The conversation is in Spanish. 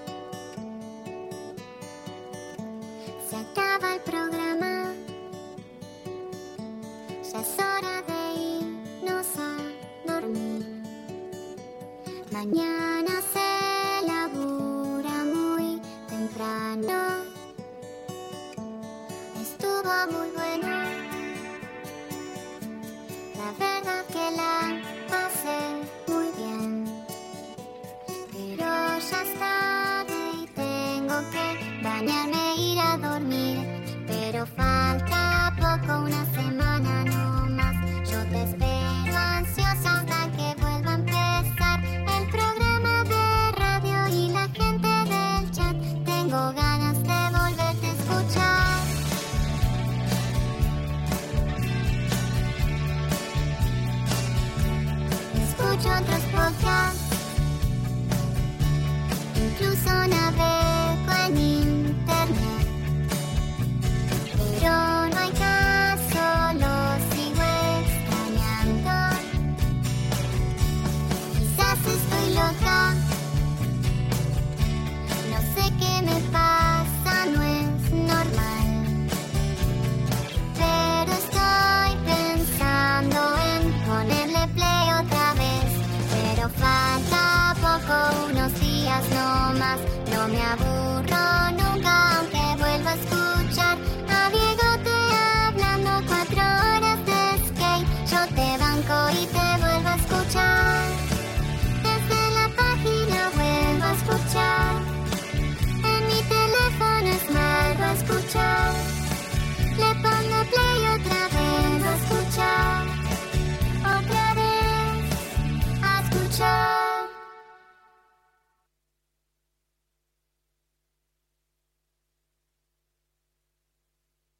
Se acaba el programa. Ya es hora de irnos a dormir. Mañana se labura muy temprano. Estuvo muy bueno. La verdad que la pasé muy bien. Pero ya es tarde y tengo que bañarme e ir a dormir. Pero falta poco, una semana no más. Yo te espero ansiosa hasta que vuelva a empezar el programa de radio y la gente del chat. Tengo ganas de volverte a escuchar. Escucho otros podcasts. Incluso navego en internet. Pero no hay caso, lo sigo extrañando. Quizás estoy loca. No sé qué me pasa, no es normal. Pero estoy pensando en ponerle play otra vez. Pero falta poco, unos días no más. No me aburro nunca, aunque vuelva a escuchar a Diego te hablando cuatro horas de skate. Yo te banco y te vuelvo a escuchar. Desde la página vuelvo a escuchar. En mi teléfono es malo escuchar. Le pongo play otra vez a escuchar. Otra vez a escuchar.